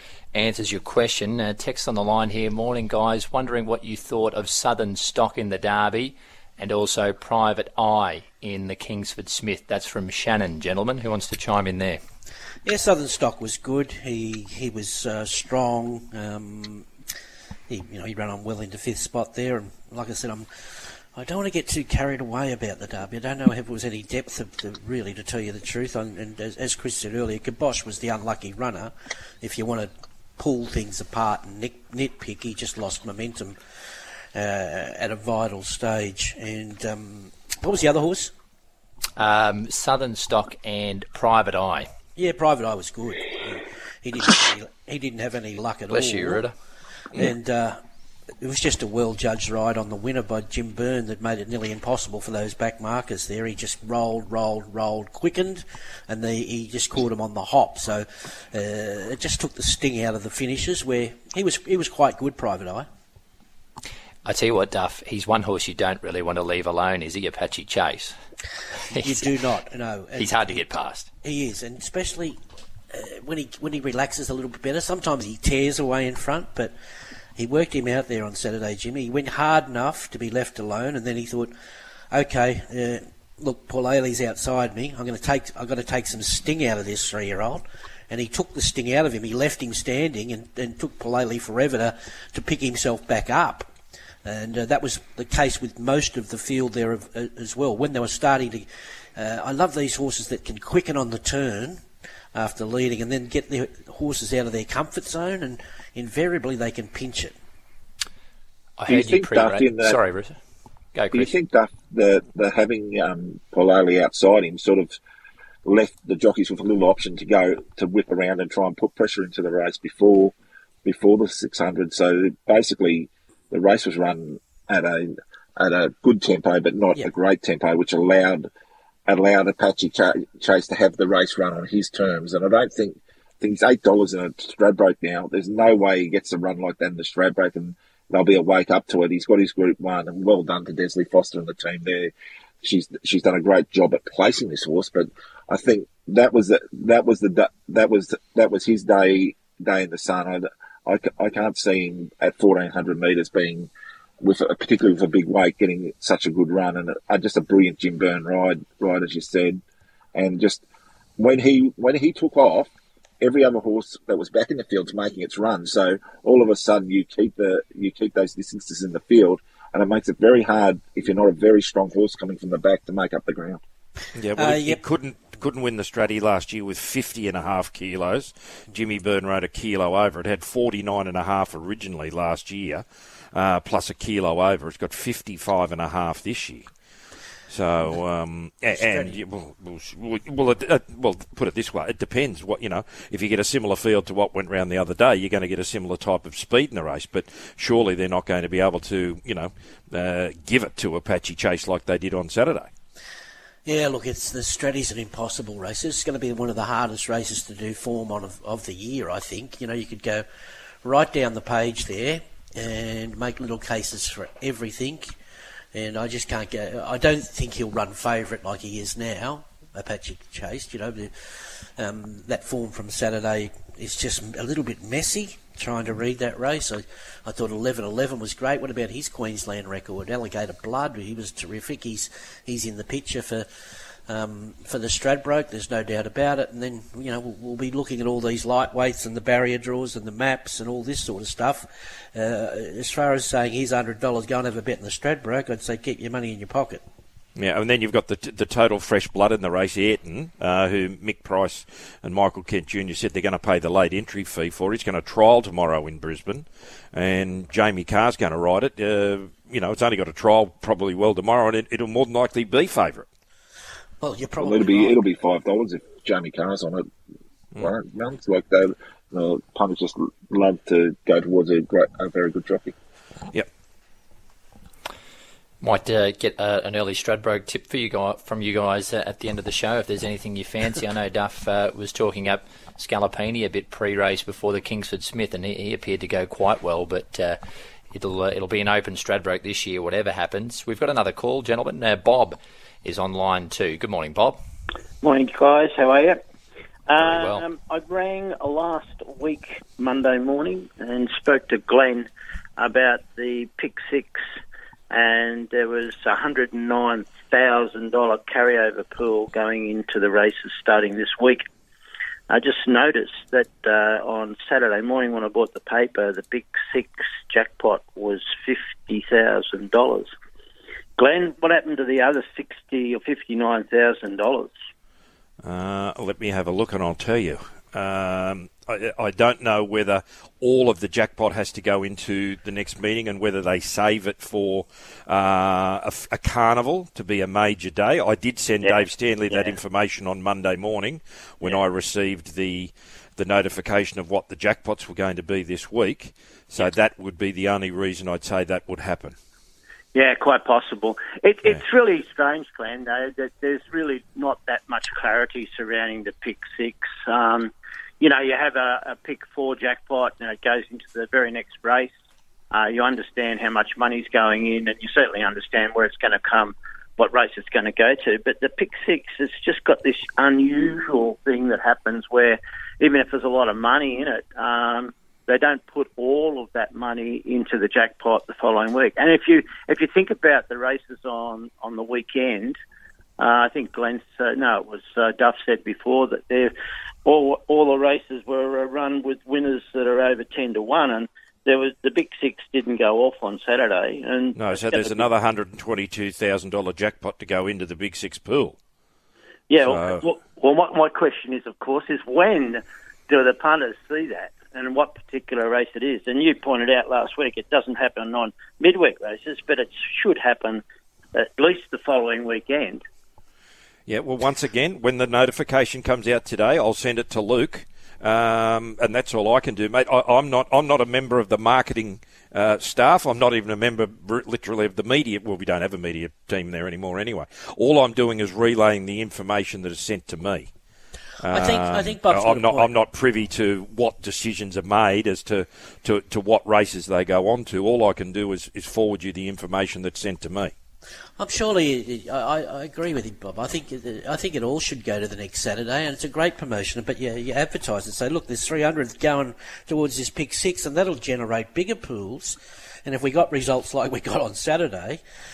answers your question. Uh, text on the line here. Morning, guys. Wondering what you thought of Southern stock in the Derby and also Private Eye in the Kingsford Smith. That's from Shannon, gentlemen. Who wants to chime in there? Yeah, Southern Stock was good. He he was uh, strong. Um, he you know he ran on well into fifth spot there, and like I said, I'm. I don't want to get too carried away about the derby. I don't know if there was any depth of the, really, to tell you the truth. And, and as, as Chris said earlier, Kabosh was the unlucky runner. If you want to pull things apart and nit, nitpick, he just lost momentum uh, at a vital stage. And um, what was the other horse? Um, Southern stock and Private Eye. Yeah, Private Eye was good. He didn't have any, he didn't have any luck at Bless all. you, Ruta. And uh, it was just a well judged ride on the winner by Jim Byrne that made it nearly impossible for those back markers there. He just rolled, rolled, rolled, quickened, and they, he just caught him on the hop. So uh, it just took the sting out of the finishes where he was he was quite good, Private Eye. I tell you what, Duff, he's one horse you don't really want to leave alone, is he? Apache Chase. you do not, no. And He's hard to get past. He is, and especially uh, when he when he relaxes a little bit better. Sometimes he tears away in front, but he worked him out there on Saturday, Jimmy. He went hard enough to be left alone, and then he thought, okay, uh, look, Paulele's outside me. I'm going to take I've got to take some sting out of this three year old. And he took the sting out of him. He left him standing and, and took Paulele forever to, to pick himself back up. And uh, that was the case with most of the field there of, uh, as well. When they were starting to, uh, I love these horses that can quicken on the turn after leading and then get the horses out of their comfort zone, and invariably they can pinch it. I Do you heard you pre that- Sorry, Bruce. Go, Do you think Duff the the having um, Paulele outside him sort of left the jockeys with a little option to go to whip around and try and put pressure into the race before before the 600? So basically, the race was run at a at a good tempo, but not Yeah. a great tempo, which allowed allowed Apache Ch- Chase to have the race run on his terms. And I don't think I think it's eight dollars in a Stradbroke now. There's no way he gets a run like that in the Stradbroke, and they'll be awake up to it. He's got his Group One, and well done to Desleigh Forster and the team there. She's she's done a great job at placing this horse, but I think that was the, that was the that was that was his day day in the sun. I, I, I can't see him at fourteen hundred meters being with a, particularly with a big weight getting such a good run and uh, just a brilliant Jim Byrne ride ride as you said, and just when he when he took off, every other horse that was back in the field's making its run. So all of a sudden, you keep the you keep those distances in the field, and it makes it very hard if you're not a very strong horse coming from the back to make up the ground. Yeah, well, Uh, he, he yep. couldn't couldn't win the Stratty last year with 50 and a half kilos. Jimmy Byrne rode a kilo over. It had 49 and a half originally last year, uh, plus a kilo over. It's got 55 and a half this year. So, um, and, well, well, it, uh, well, put it this way: it depends. What you know, if you get a similar field to what went round the other day, you're going to get a similar type of speed in the race. But surely they're not going to be able to, you know, uh, give it to Apache Chase like they did on Saturday. Yeah, look, it's the Stratty's an impossible race. It's going to be one of the hardest races to do form on of, of the year. I think you know you could go right down the page there and make little cases for everything. And I just can't go. I don't think he'll run favourite like he is now. Apache Chase, you know, um, that form from Saturday is just a little bit messy. Trying to read that race, I, I thought 11-11 was great. What about his Queensland record? Alligator Blood, he was terrific. He's he's in the picture for um, for the Stradbroke. There's no doubt about it. And then you know we'll, we'll be looking at all these lightweights and the barrier draws and the maps and all this sort of stuff. Uh, as far as saying hundred dollars, go and have a bet in the Stradbroke, I'd say keep your money in your pocket. Yeah, and then you've got the the total fresh blood in the race, Ayrton, uh, who Mick Price and Michael Kent Jr. said they're going to pay the late entry fee for. He's going to trial tomorrow in Brisbane, and Jamie Kah's going to ride it. Uh, you know, it's only got a trial probably well tomorrow, and it, it'll more than likely be favourite. Well, you're Well, probably it'll be right. it'll be five dollars if Jamie Kah's on it. Right, runs like they, the punters just love to go towards a great, a very good jockey. Yep. Might uh, get uh, an early Stradbroke tip for you guys, from you guys uh, at the end of the show if there's anything you fancy. I know Duff uh, was talking up Scalapini a bit pre-race before the Kingsford Smith, and he, he appeared to go quite well. But uh, it'll uh, it'll be an open Stradbroke this year, whatever happens. We've got another call, gentlemen. Uh, Bob is on line too. Good morning, Bob. Morning, guys. How are you? Well. Um, I rang last week, Monday morning, and spoke to Glenn about the pick six, and there was a hundred and nine thousand dollar carryover pool going into the races starting this week. I just noticed that uh, on Saturday morning when I bought the paper, the big six jackpot was fifty thousand dollars. Glenn, what happened to the other sixty or fifty nine thousand dollars? Uh, let me have a look and I'll tell you. Um, I, I don't know whether all of the jackpot has to go into the next meeting and whether they save it for uh, a, a carnival to be a major day. I did send Yeah. Dave Stanley that information on Monday morning when I received the the notification of what the jackpots were going to be this week. So that would be the only reason I'd say that would happen. Yeah, quite possible. It, It's really strange, Glenn, though, that there's really not that much clarity surrounding the pick six. Um, you know, you have a, a pick four jackpot and it goes into the very next race. uh, you understand how much money's going in, and you certainly understand where it's going to come, what race it's going to go to. But the pick six has just got this unusual thing that happens where even if there's a lot of money in it, um, they don't put all of that money into the jackpot the following week. And if you if you think about the races on on the weekend, uh, I think Glenn uh, no, it was uh, Duff said before that all all the races were uh, run with winners that are over ten to one, and there was the big six didn't go off on Saturday. And no, so there's another hundred and twenty-two thousand dollar jackpot to go into the big six pool. Yeah. So, well, well, my, my question is, of course, is when do the punters see that? And what particular race it is. And you pointed out last week it doesn't happen on midweek races, but it should happen at least the following weekend. Yeah, well, once again, when the notification comes out today, I'll send it to Luke, um, and that's all I can do, mate. I, am not I'm not a member of the marketing uh, staff. I'm not even a member, literally, of the media. Well, we don't have a media team there anymore, anyway. All I'm doing is relaying the information that is sent to me. I think I um, think Bob's I'm not I'm not privy to what decisions are made as to, to, to what races they go on to. All I can do is, is forward you the information that's sent to me. I'm surely I, I agree with you, Bob. I think I think it all should go to the next Saturday, and it's a great promotion. But yeah, you advertise and say, look, there's 300 going towards this pick six, and that'll generate bigger pools. And if we got results like we got on Saturday,